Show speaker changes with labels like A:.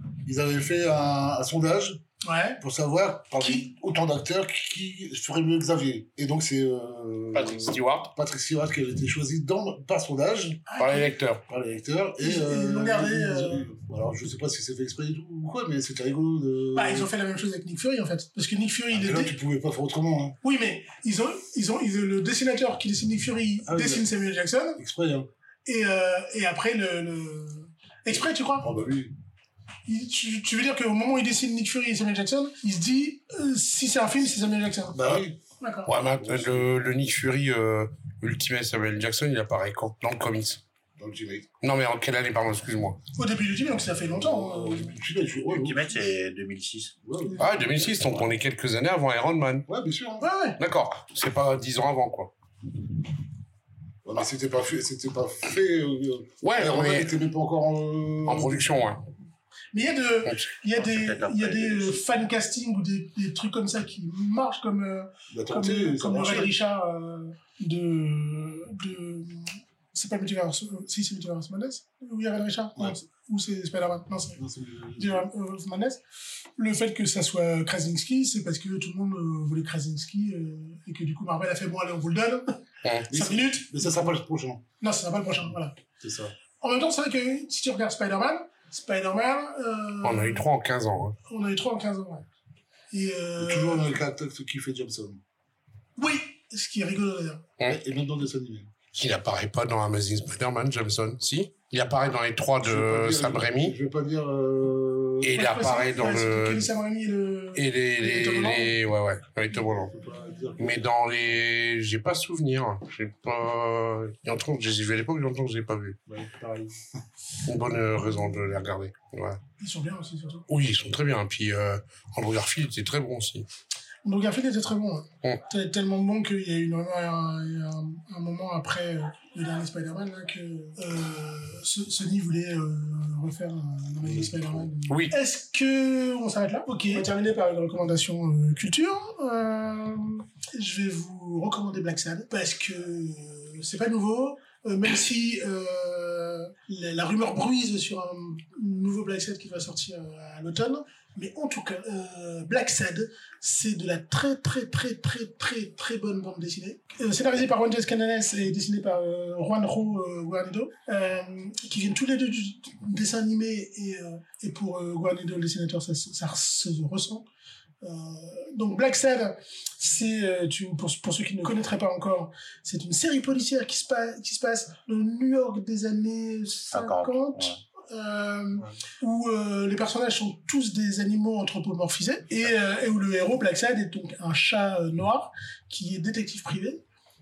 A: Ils avaient fait un, un sondage
B: ouais.
A: pour savoir, parmi
B: Qui
A: autant d'acteurs, qui ferait mieux Xavier. Et donc, c'est. euh,
C: Patrick Stewart,
A: Patrick Stewart qui avait été choisi dans, par sondage
C: par les lecteurs.
A: par les lecteurs. Et,
B: Ils- ils l'ont gardé,
A: ils-
B: euh,
A: ils- Alors, je sais pas si c'est fait exprès du tout ou quoi, mais c'était rigolo. De...
B: Bah, ils ont fait la même chose avec Nick Fury en fait. Parce que Nick Fury,
A: Ah,
B: il
A: mais là, tu
B: était.
A: pouvais pas faire autrement. Hein.
B: Oui, mais ils ont, ils ont, ils ont- le dessinateur qui dessine Nick Fury
A: Ah oui,
B: dessine
A: bah.
B: Samuel Jackson.
A: Exprès, hein.
B: Et, euh, et après, le, le- Exprès, tu crois
A: Ah, bah oui.
B: Il- tu, tu veux dire qu'au moment où il dessine Nick Fury et Samuel Jackson, il se dit euh, si c'est un film, c'est Samuel Jackson.
A: Bah oui.
B: D'accord.
C: Ouais, mais le, le Nick Fury euh, Ultimate Samuel Jackson, il apparaît quand Dans le comics.
A: Dans Ultimate.
C: Non, mais en quelle année, pardon, excuse-moi.
B: Au début du film, donc ça fait longtemps.
A: Euh,
B: euh,
A: Ultimate, je- ouais,
D: Ultimate, c'est 2006.
A: Ouais, ouais.
C: Ah, 2006, donc on est quelques années avant Iron Man.
A: Ouais, bien sûr. hein.
B: Ouais, ouais.
C: D'accord, c'est pas 10 ans avant, quoi.
A: Ouais, mais c'était pas fait. C'était pas fait. Euh...
C: Ouais,
A: Iron Man
C: mais
A: était même pas encore euh, en,
C: en production, ouais.
B: Mais il y a, de, il y a
D: C'est
B: des,
D: peut-être
B: il y a
D: après.
B: des euh, fan casting ou des, des trucs comme ça qui marchent comme. euh,
A: Bah,
B: comme,
A: tenté, ça
B: comme le
A: marchait.
B: Ray Richard euh, de, de c'est pas Multiverse euh, si c'est Multiverse Madness où il y a Ray Richard
A: Ouais.
B: Non, c'est- ou c'est Spider-Man non c'est
A: Non, c'est-
B: Multiverse euh, Madness le fait que ça soit Krasinski c'est parce que tout le monde euh, voulait Krasinski euh, et que du coup Marvel a fait bon allez on vous le donne
C: Ouais.
B: 5 minutes
A: Mais ça sera pas le prochain.
B: non ça sera pas le prochain voilà
A: C'est ça.
B: en même temps c'est vrai que si tu regardes Spider-Man Spider-Man euh,
C: On a eu 3 en 15 ans. hein.
B: on a eu 3 en 15 ans ouais. et euh,
A: Et Toujours dans le caractère qui fait Johnson.
B: oui ce qui est rigolo d'ailleurs
A: Et même dans des animés.
C: Il n'apparaît pas dans Amazing Spider-Man, Jameson, si. Il apparaît dans les 3
A: Je vais pas
C: de
A: dire-
C: Sam Raimi.
A: Je vais pas dire. euh,
C: Et il
B: Ouais,
C: apparaît
B: c'est-
C: dans
B: ouais, c'est
C: le...
B: Kenny Sam Raimi et le-
C: Et les... les,
B: Et Tom Holland.
C: les- Ouais, ouais, avec Tom Holland.
A: Je vais pas dire que-
C: Mais dans les. J'ai pas souvenir. J'ai pas. Il y en a trop que je les ai vus à l'époque, il y en a trop que je les ai pas vus.
A: Ouais, pareil.
C: Une bonne euh, raison de les regarder. Ouais.
B: Ils sont bien aussi, surtout.
C: Oui, ils sont très bien. Puis euh, Andrew Garfield était très bon aussi.
B: Donc Garfield était très bon. hein.
C: Mm.
B: T- Tellement bon qu'il y a eu vraiment un, il y a un- un moment après euh, le dernier Spider-Man là, que euh, So- Sony voulait euh, refaire un un Amazing Spider-Man.
C: Oui.
B: Est-ce que on s'arrête là Ok. On va terminer par une recommandation euh, culture. Euh, je vais vous recommander Black Sad parce que euh, c'est pas nouveau. Euh, même si euh, la, la rumeur bruise sur un nouveau Black Sad qui va sortir euh, à l'automne, mais en tout cas, euh, Black Sad, c'est de la très très très très très très bonne bande dessinée. Euh, scénarisée par Juan Jess Canales et dessinée par euh, Juanjo euh, Guarnido, euh, qui viennent tous les deux du dessin animé et, euh, et pour euh, Guarnido, le dessinateur, ça, se- ça se ressent. Euh, donc Black Sad, c'est euh, tu- pour, pour ceux qui ne connaîtraient pas encore, c'est une série policière qui se, pa- qui se passe dans le New York des années 50,
D: 50, ouais.
B: euh, où euh, les personnages sont tous des animaux anthropomorphisés et, euh, et où le héros Black Sad est donc un chat euh, noir qui est détective privé